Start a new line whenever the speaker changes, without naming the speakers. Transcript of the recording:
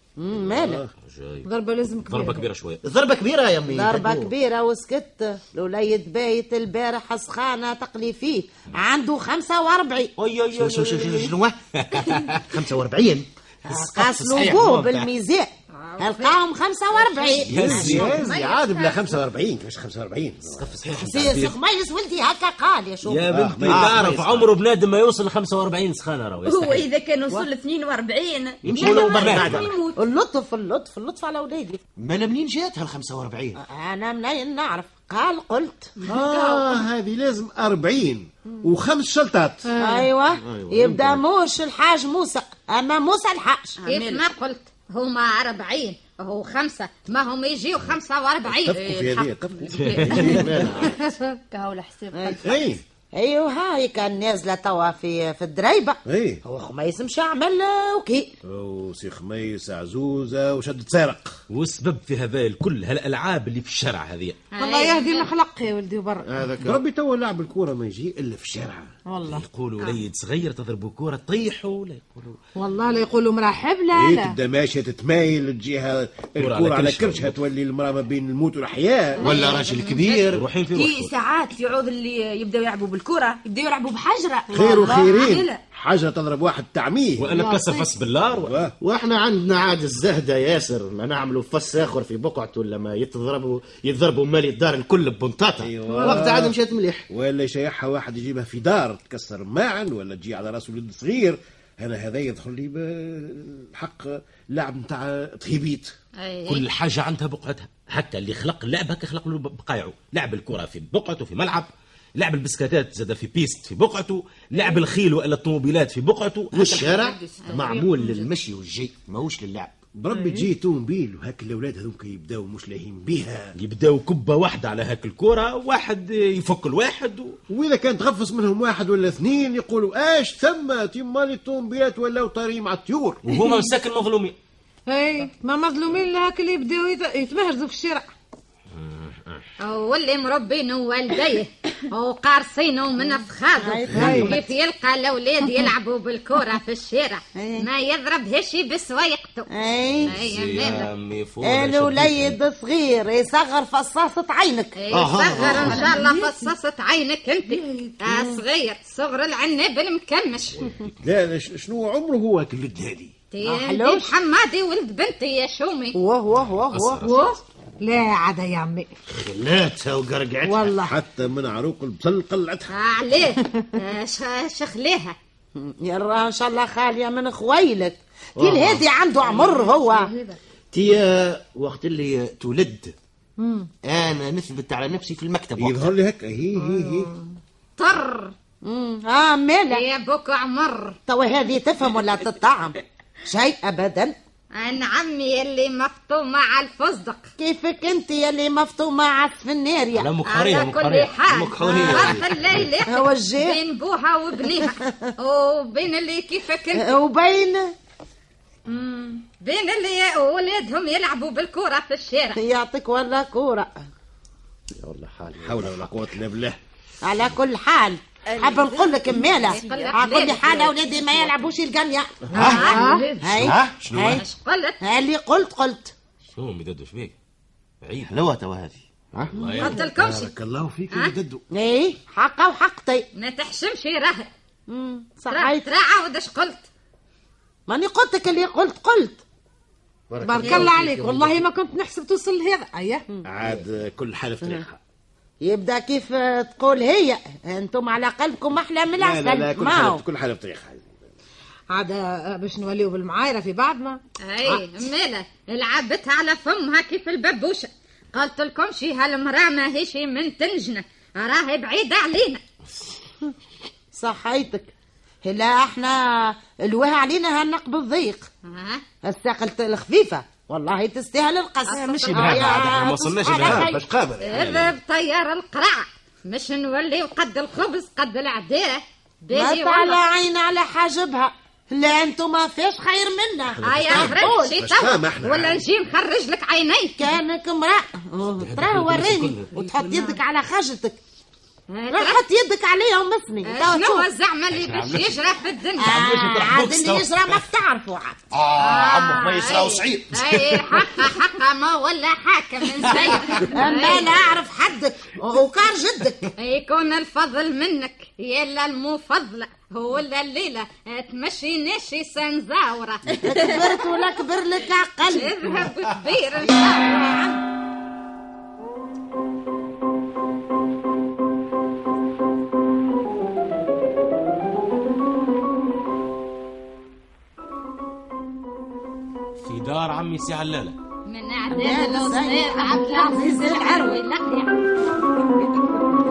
مم، مالك
ضربه لازم كبيرة.
ضربه كبيره شويه
ضربه كبيره يا امي
ضربة كبيرة وسكت الوليد بايت البارح سخانة تقلي فيه عنده 45
اي اي
شو- شو- شو- شو- شنو 45
قاس له بوه بالميزان لقاهم 45
يزي
يزي عاد بلا 45 كيفاش 45
سي سي خميس ولدي هكا قال يا شوف
يا بنتي
آه، ما
تعرف
يسمع.
عمره بنادم ما يوصل 45 سخانه راهو
هو
إيه؟
يستحيل.
اذا كان وصل 42
يمشي له برا.
يموت
اللطف اللطف اللطف على ولادي
من منين جات هال 45
انا منين نعرف قال قلت
اه هذه لازم 40 وخمس شلطات
ايوه
أيوة.
يبدا موش الحاج موسى اما موسى الحاج
كيف ما قلت هما أربعين هو خمسة ما هم يجيو خمسة وأربعين
اتفقوا في هذه اتفقوا
كهو الحساب
اي
ايوه هاي كان نازله توا في في الدريبه
اي
هو خميس مشى عمل اوكي
وسي خميس عزوزه وشدت سارق
والسبب في هذا الكل هالالعاب اللي في الشارع هذه
الله يهدي المخلق يا ولدي برا
هذاك ربي توا لعب الكوره ما يجي الا في الشارع
والله
يقولوا وليد صغير تضربوا كوره تطيحوا لا يقولوا
والله لا يقولوا مرحب لا
هي
لا
تبدا ماشيه إيه، تتمايل الجهه الكوره على كرشها تولي المراه ما بين الموت والحياه
ولا راجل كبير
روحين في
كي
روحكم
ساعات يعود اللي يبداو يلعبوا بالكره يبداو يلعبوا بحجره
خير
والله
وخيرين
عادلة.
حاجه تضرب واحد تعميه
وانا كسر فص بالنار و-
واه.
واحنا عندنا عاد الزهده ياسر ما نعملوا فص اخر في بقعته لما يتضربوا يتضربوا مالي الدار الكل ببنطاطه
أيوة.
وقت عاد مشات مليح
ولا يشيحها واحد يجيبها في دار تكسر معا ولا تجي على راسه ولد صغير انا هذا يدخل لي بالحق لعب نتاع تهيبيت
كل حاجه عندها بقعتها حتى اللي خلق اللعب هكا خلق له بقايعه لعب الكره في بقعته في ملعب لعب البسكتات زاد في بيست في بقعته لعب الخيل والا الطوموبيلات في بقعته
والشارع معمول للمشي والجي ماهوش للعب
بربي تجي تومبيل وهاك الاولاد هذوك يبداو مش لاهين بيها
يبداو كبه واحده على هاك الكره واحد يفك الواحد و...
واذا كان تغفص منهم واحد ولا اثنين يقولوا اش ثم تما لي الطومبيلات ولاو طاري مع الطيور
وهما مساكن مظلومين
اي ما مظلومين لا هاك اللي يبداو يت- يتمهرزوا في الشارع
واللي مربين والديه وقارصينه من افخاذه كيف يلقى الاولاد يلعبوا بالكره في الشارع ما يضربهش بسوايقته
اي
أي عمامة.
امي فوق
الوليد صغير يصغر فصاصة عينك
إيه، صغر ان شاء الله فصصت عينك انت آه، صغير صغر العنب المكمش
لا لا، ش- شنو عمره هو هاك الولد هذه
تي
حلوش.
حمادي ولد بنتي يا شومي
واه واه واه واه
و لا عاد يا عمي
خلاتها وقرقعتها
والله
حتى من عروق البصل قلعتها
عليه آه، ش- شخليها
يا راه ان شاء الله خاليه من خويلك كي الهادي عنده عمر هو
تي وقت اللي تولد انا نثبت على نفسي في المكتب وقتها
يظهر لي هكا هي هي هي
طر
مم. اه مالك
يا بوك عمر
توا هذه تفهم ولا تطعم شيء ابدا
عن عمي اللي مفطومة على الفصدق
كيفك انت يلي مفطومه عس في النار
على
يا
مكحريه
على كل
مكحريه
حال آه.
مكحريه
فرق الليل
هو
يحكي
الجيب.
بين بوها وبنيها وبين اللي كيفك انت
أه. وبين
بين اللي ولادهم يلعبوا بالكرة في الشارع
يعطيك ولا كوره
حول ولا قوه الا بالله
على كل حال حاب نقول لك ماله
يقلق
على كل
ليه.
حال اولادي ما يلعبوش القميه
ها؟
هاي
ها شنو
هاي
اش قلت
اللي قلت قلت
شو مدد ايش بيك؟ عيب
حلوه توا هذه
قلت لكمش
بارك الله فيك يا ددو
اي حقه إيه؟ وحقتي
ما تحشمش راه
مم،
ترى
صحيت
ترى عاود اش قلت
ماني قلت لك اللي قلت قلت
بارك الله عليك والله ما كنت نحسب توصل لهذا اياه
عاد كل حاله في طريقها
يبدا كيف آه، تقول هي انتم على قلبكم احلى من
لا لا لا
العسل
كل
ماو
حاله كل حاله في طريقها
عاد آه، باش نوليو بالمعايره في بعضنا
آه.
اي ماله لعبتها على فمها كيف الببوشة قلت لكم شي هالمرأة ماهيش من تنجنة راهي بعيدة علينا
صحيتك لا احنا الواه علينا هالنقب الضيق
ها
الساق الت- الخفيفه والله تستاهل آه، القص
ماشي بهذا عاد، ما وصلناش لهذا باش قابل
اذا بطيار القرع مش نوليو قد الخبز قد العداء
ما
باهي
طالع
والله
عين على حاجبها لا انتم ما فيش خير منا
هيا هرب شي
باش
توا
فاهم احنا
ولا
عاد.
نجي نخرج لك عينيك
كانك امراه تراه وريني وتحط يدك على خاجتك
إيه.
روح حط يدك عليها ومسني توا
آه، شنو هو
شوف.
الزعم اللي باش يجرى في الدنيا
آه، عاد اللي يجرى ما تعرفوا عاد
عمك ما يسرى صعيب اي حقا حقا ما ولا حاكم من زيك
اما لا اعرف حدك وكار جدك
يكون الفضل منك يلا المفضلة هو ولا الليلة تمشي ناشي سنزاورة
كبرت ولا كبر لك عقل
اذهب كبير إن شاء الله.
في دار عمي نعم سي علاله
من أعداد الصغير عبد العزيز العروي لقيا